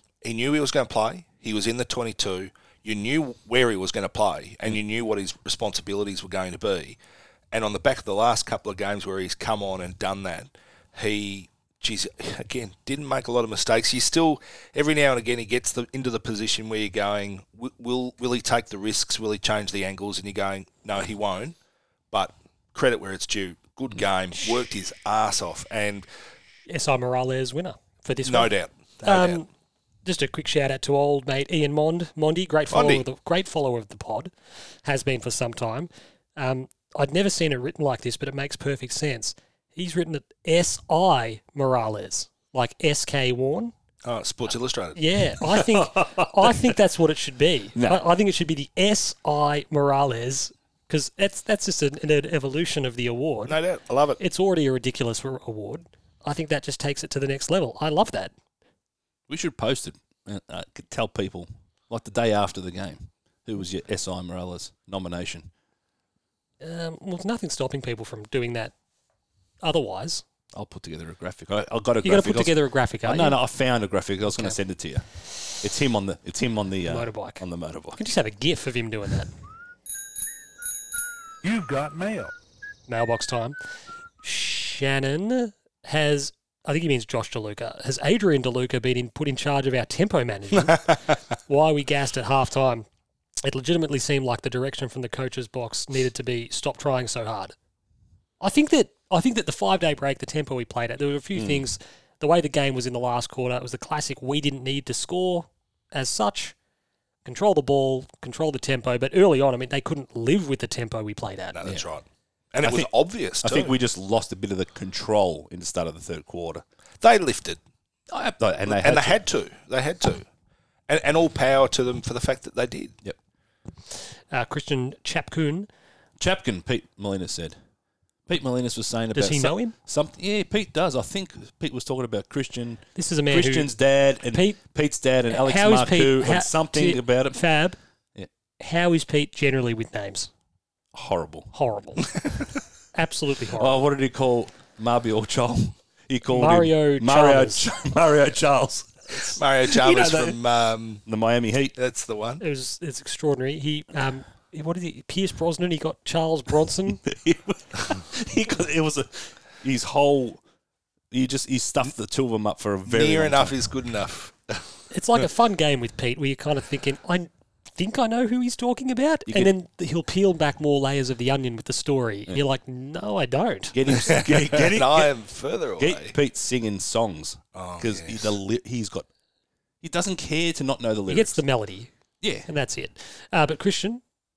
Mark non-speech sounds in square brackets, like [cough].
he knew he was going to play. He was in the twenty two. You knew where he was going to play, and you knew what his responsibilities were going to be. And on the back of the last couple of games where he's come on and done that, he, geez, again, didn't make a lot of mistakes. He's still every now and again he gets the, into the position where you're going, "W- will will he take the risks? Will he change the angles? And you're going, no, he won't but credit where it's due. Good game, Mm. worked his ass off, and SI Morales winner for this no one. doubt, no doubt. Um, just a quick shout out to old mate Ian Mond, Mondi, great follower, Mondi. of the, great follower of the pod, has been for some time. Um, I'd never seen it written like this, but it makes perfect sense. He's written it S I Morales, like S K Warren. Oh, Sports Illustrated. Yeah, I [laughs] think I think that's what it should be. No. I, I think it should be the S I Morales because that's that's just an, an evolution of the award. No doubt, I love it. It's already a ridiculous re- award. I think that just takes it to the next level. I love that. We should post it. and uh, could tell people like the day after the game who was your SI Morales nomination. Um, well, there's nothing stopping people from doing that. Otherwise, I'll put together a graphic. I, I got a you got to graphic. put together a graphic. I was, Aren't no, you? no, I found a graphic. I was going to send it to you. It's him on the. It's him on the uh, Motorbike. On the Could motorbike. just have a GIF of him doing that. You've got mail. Mailbox time. Shannon has. I think he means Josh DeLuca. Has Adrian DeLuca been in, put in charge of our tempo management? Why are we gassed at halftime? It legitimately seemed like the direction from the coach's box needed to be stop trying so hard. I think that I think that the five day break, the tempo we played at, there were a few things. The way the game was in the last quarter, it was the classic we didn't need to score as such. Control the ball, control the tempo, but early on, I mean, they couldn't live with the tempo we played at. No, that's right. And it I was think- obvious. I too. think we just lost a bit of the control in the start of the third quarter. they lifted, I, and they and had they had to. They had to, and, and all power to them for the fact that they did. Yep. Uh, Christian Chapcoon Chapkin, Pete Molinas said. Pete Molinas was saying Does about he some- know him? Something, yeah, Pete does. I think Pete was talking about Christian, This is a man who- Christian's dad and Pete- Pete's dad and Alex How is Marcoux how- and something do- about it. Fab. Yeah. How is Pete generally with names? Horrible. [laughs] Horrible. Absolutely horrible. Oh, what did he call Marby or Charles? [laughs] He called him Mario Mario Chalmers. Ch- [laughs] Mario Charles, Mario Chalmers know, they- from um, the Miami Heat. that's the one. It was it's extraordinary. He um he- what did he Pierce Brosnan, he got Charles [laughs] Bronson. he got, it was a, his whole. He just he stuffed the two of them up for a very Near long enough time. is good enough. it's like a fun game with Pete where you're kind of thinking, I think I know who he's talking about and then he'll peel back more layers of the onion with the story. You're like, No, I don't. Get [laughs] him, get, get him, and I am further away. Pete, Pete's singing songs Oh, because the li- he's got he doesn't care to not know the He lyrics. gets the melody. yeah. and that's it. Uh, but Christian